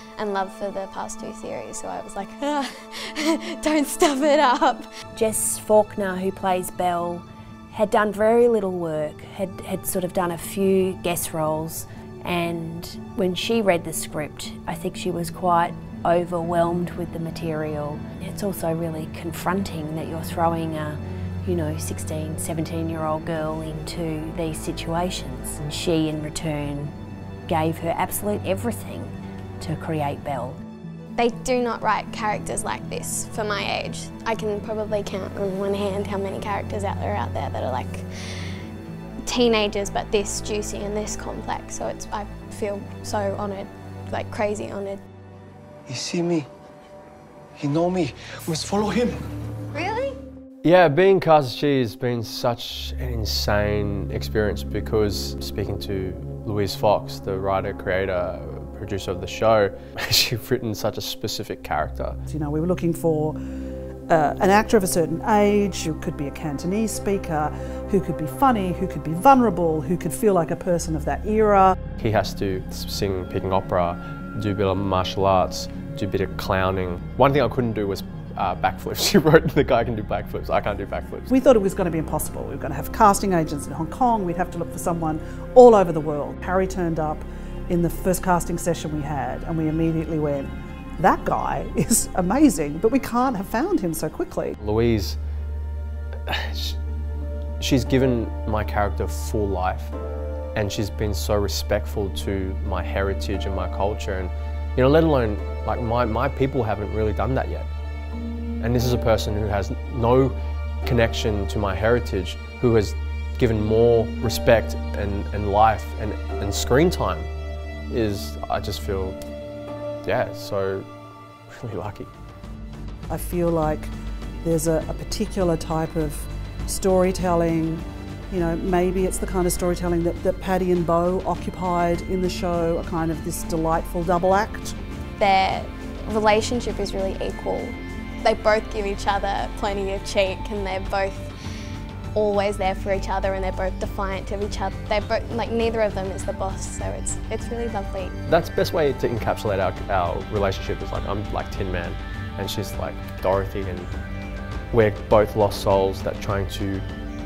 and love for the past two series, so I was like, don't stuff it up. Jess Faulkner, who plays Belle, had done very little work, had, had sort of done a few guest roles, and when she read the script, I think she was quite overwhelmed with the material. It's also really confronting that you're throwing a you know, 16, 17 year old girl into these situations. And she, in return, gave her absolute everything to create Belle. They do not write characters like this for my age. I can probably count on one hand how many characters out there out there that are like teenagers but this juicy and this complex. So it's I feel so honoured, like crazy honoured. He see me. He know me. We must follow him. Yeah, being Chi has been such an insane experience because speaking to Louise Fox, the writer, creator, producer of the show, she's written such a specific character. You know, we were looking for uh, an actor of a certain age who could be a Cantonese speaker, who could be funny, who could be vulnerable, who could feel like a person of that era. He has to sing Peking opera, do a bit of martial arts, do a bit of clowning. One thing I couldn't do was uh, backflips. She wrote the guy can do backflips. I can't do backflips. We thought it was going to be impossible. We were going to have casting agents in Hong Kong. We'd have to look for someone all over the world. Harry turned up in the first casting session we had, and we immediately went, that guy is amazing, but we can't have found him so quickly. Louise, she's given my character full life and she's been so respectful to my heritage and my culture and you know let alone like my, my people haven't really done that yet and this is a person who has no connection to my heritage, who has given more respect and, and life and, and screen time is, I just feel, yeah, so really lucky. I feel like there's a, a particular type of storytelling you know, maybe it's the kind of storytelling that, that Paddy and Beau occupied in the show, a kind of this delightful double act. Their relationship is really equal they both give each other plenty of cheek and they're both always there for each other and they're both defiant of each other. They're both, like neither of them is the boss, so it's it's really lovely. That's the best way to encapsulate our, our relationship is like I'm like Tin Man and she's like Dorothy and we're both lost souls that trying to